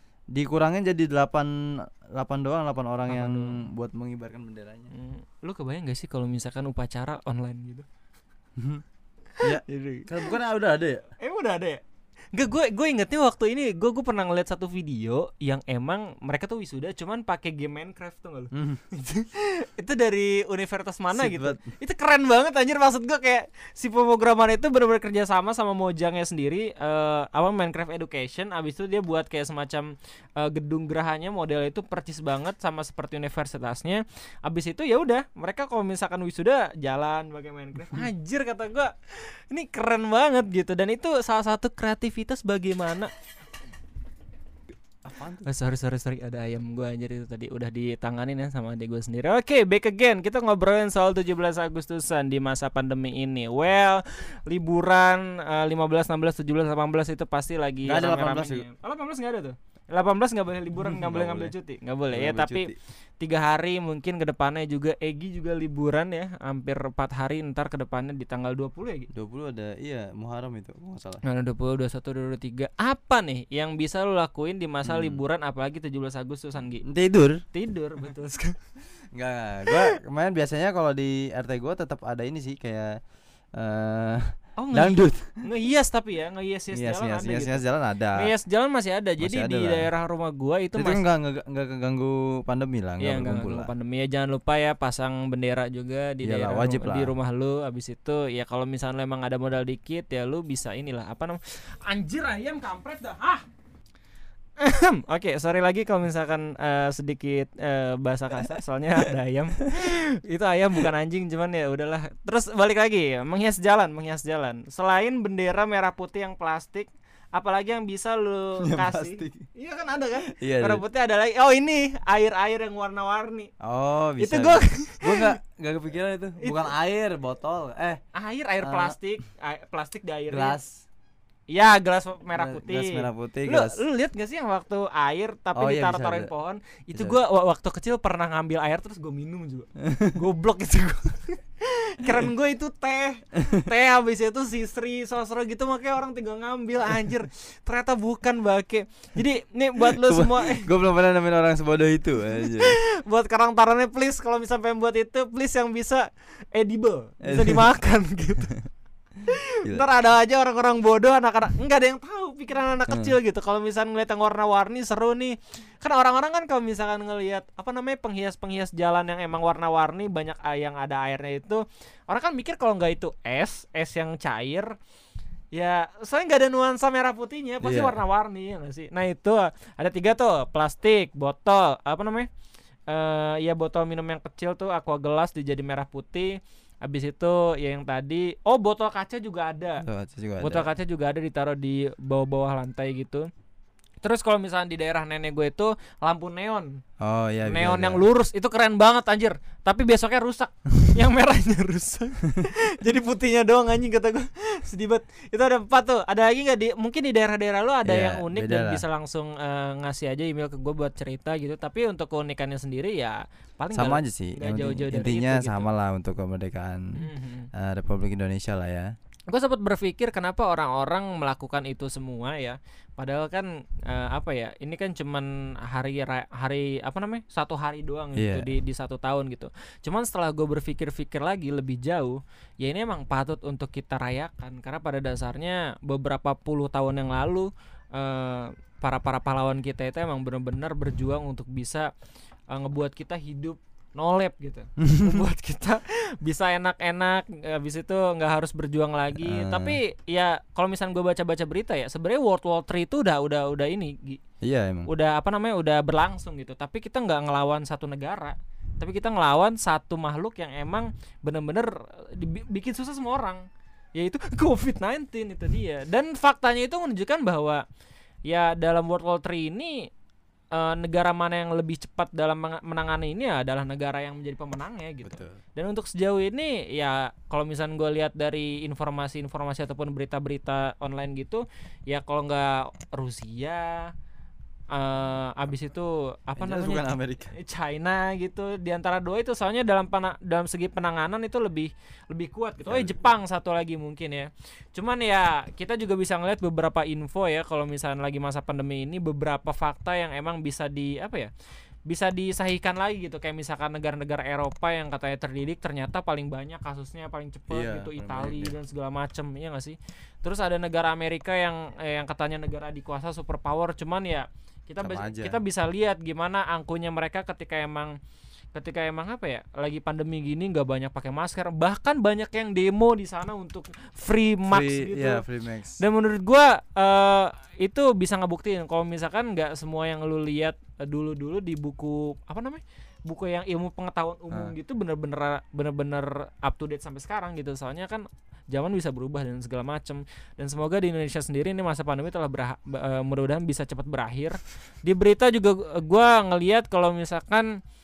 dikurangin jadi 8 8 doang 8 orang Delapan yang doang. buat mengibarkan benderanya. Hmm, lu kebayang gak sih kalau misalkan upacara online gitu Ya. Kan bukan udah ada ya? Emang udah ada ya? Enggak gue gue ingetnya waktu ini gue gue pernah ngeliat satu video yang emang mereka tuh wisuda cuman pakai game Minecraft tuh gak lu? Hmm. itu dari universitas mana Sip gitu? Itu keren banget anjir. Maksud gue kayak si pemrograman itu benar-benar kerja sama sama Mojangnya sendiri eh apa Minecraft Education. Abis itu dia buat kayak semacam eh, gedung gerahanya model itu percis banget sama seperti universitasnya. Abis itu ya udah mereka kalau misalkan wisuda jalan pakai Minecraft. Anjir kata gue ini keren banget gitu. Dan itu salah satu kreativitas bagaimana Apaan tuh? Oh, sorry sorry sorry ada ayam gua anjir itu tadi udah ditanganin ya sama adik gue sendiri. Oke, back again. Kita ngobrolin soal 17 Agustusan di masa pandemi ini. Well, liburan eh, 15, 16, 17, 18 itu pasti lagi Nggak ada 18 rame-ramenya. Oh, 18 enggak ada tuh. 18 nggak boleh liburan, nggak Nggak boleh ngambil boleh. cuti, nggak boleh ya. Ngambil Tapi cuti. tiga hari mungkin ke depannya juga Egi juga liburan ya, hampir empat hari ntar ke depannya di tanggal 20 ya. Gi? 20 ada iya Muharram itu kalau nggak salah. Nah, 20, 21, 23 Apa nih yang bisa lo lakuin di masa Hmm. liburan apalagi 17 Agustus Anggi? Tidur. Tidur betul sekali. Enggak, gua kemarin biasanya kalau di RT gua tetap ada ini sih kayak eh Oh, nge dangdut. ngehias tapi ya, ngehias hias Iya, jalan iya, ada iya, gitu. iya, jalan ada. Ngehias jalan masih ada. Jadi Masih ada di lah. daerah rumah gua itu, Itu, masih enggak enggak keganggu pandemi lah, enggak berkumpul enggak lah. pandemi ya jangan lupa ya pasang bendera juga di Iyalah, daerah wajib ru- di lah. rumah lu abis itu ya kalau misalnya emang ada modal dikit ya lu bisa inilah apa namanya anjir ayam kampret dah ah Oke, sorry lagi kalau misalkan eh, sedikit eh, bahasa kasar soalnya ada ayam. Itu ayam bukan anjing cuman ya udahlah. Terus balik lagi, menghias jalan, menghias jalan. Selain bendera merah putih yang plastik, apalagi yang bisa lu Yang kasih? plastik. Iya kan ada kan? Iya. merah iya. putih ada lagi. Oh, ini air-air yang warna-warni. Oh, bisa. itu gua gua enggak enggak kepikiran itu. Bukan air, botol. Eh, air air Ah. plastik air, plastik di air gelas. Ya gelas merah putih. Gelas merah putih, lu gelas. lu lihat gak sih yang waktu air tapi Oh, iya, ditaruh bisa, taruhin bisa. pohon itu wa- waktu kecil pernah ngambil air terus gue minum juga. Goblok itu gua. Keren gue itu teh. Teh habis itu sisri sosro gitu makanya orang tinggal ngambil anjir. Ternyata bukan bake. Jadi nih buat lu semua. Gue belum pernah nemuin orang sebodoh itu buat karang tarannya please kalau misalnya pengen buat itu please yang bisa edible bisa dimakan gitu. Ntar ada aja orang-orang bodoh anak-anak nggak ada yang tahu pikiran anak Hmm. kecil gitu. Kalau misalnya ngeliat yang warna-warni seru nih. Kan orang-orang kan kalau misalkan ngelihat apa namanya penghias-penghias jalan yang emang warna-warni banyak yang ada airnya itu, orang kan mikir kalau nggak itu es, es yang cair. Ya, soalnya nggak ada nuansa merah putihnya, pasti Iya. warna-warni ya sih. Nah itu ada tiga tuh, plastik, botol, apa namanya? eh ya botol minum yang kecil tuh aqua gelas dijadi merah putih. Habis itu ya yang tadi, oh botol kaca juga ada. Tuh, itu juga ada. Botol kaca juga ada ditaruh di bawah-bawah lantai gitu. Terus kalau misalnya di daerah nenek gue itu lampu neon, Oh iya. bisa neon ada. yang lurus itu keren banget anjir. Tapi besoknya rusak, yang merahnya rusak. Jadi putihnya doang anjing kata gue. Sedih banget. Itu ada empat tuh. Ada lagi nggak di? Mungkin di daerah-daerah lo ada Iya, yang unik dan lah. bisa langsung eh, ngasih aja email ke gue buat cerita gitu. Tapi untuk keunikannya sendiri ya paling sama nggak- aja sih. Yang jauh-jauh dari intinya itu gitu. sama lah untuk kemerdekaan Mhm. eh, Republik Indonesia lah ya. Gue sempat berpikir kenapa orang-orang melakukan itu semua ya. Padahal kan eh, apa ya ini kan cuman hari hari apa namanya satu hari doang gitu Iya. di di satu tahun gitu. Cuman setelah gue berpikir-pikir lagi lebih jauh ya ini emang patut untuk kita rayakan. Karena pada dasarnya beberapa puluh tahun yang lalu eh, para para pahlawan kita itu emang benar-benar berjuang untuk bisa eh, ngebuat kita hidup nolep gitu membuat kita bisa enak-enak habis itu nggak harus berjuang lagi Eh. tapi ya kalau misalnya gue baca-baca berita ya sebenarnya World War 3 itu udah udah udah ini. Iya emang. udah apa namanya udah berlangsung gitu tapi kita nggak ngelawan satu negara tapi kita ngelawan satu makhluk yang emang bener-bener eh, bikin susah semua orang yaitu COVID-19 itu dia dan faktanya itu menunjukkan bahwa ya dalam World War 3 ini eh, negara mana yang lebih cepat dalam menangani ini ya adalah negara yang menjadi pemenangnya gitu Betul. dan untuk sejauh ini ya kalau misalnya gue lihat dari informasi-informasi ataupun berita-berita online gitu ya kalau nggak Rusia eh abis itu apa Yang jelas bukan namanya Amerika. China gitu di antara dua itu soalnya dalam pana- dalam segi penanganan itu lebih lebih kuat gitu. Oh, ya Betul. Jepang satu lagi mungkin ya. Cuman ya kita juga bisa ngeliat beberapa info ya kalau misalnya lagi masa pandemi ini beberapa fakta yang emang bisa di apa ya? bisa disahihkan lagi gitu kayak misalkan negara-negara Eropa yang katanya terdidik ternyata paling banyak kasusnya paling cepat Iya, gitu Italia banyak, dan segala macem ya nggak sih terus ada negara Amerika yang eh, yang katanya negara dikuasa superpower cuman ya kita Sama aja. kita bisa lihat gimana angkunya mereka ketika emang ketika emang apa ya lagi pandemi gini nggak banyak pakai masker bahkan banyak yang demo di sana untuk free max Free- gitu Iya, free max. dan menurut gua eh itu bisa ngebuktiin kalau misalkan nggak semua yang lu lihat eh, dulu-dulu di buku apa namanya buku yang ilmu pengetahuan umum Ah. gitu bener-bener bener-bener up to date sampai sekarang gitu soalnya kan zaman bisa berubah dan segala macem dan semoga di Indonesia sendiri ini masa pandemi telah berah- be- eh, mudah-mudahan bisa cepat berakhir di berita juga gu- gua ngelihat kalau misalkan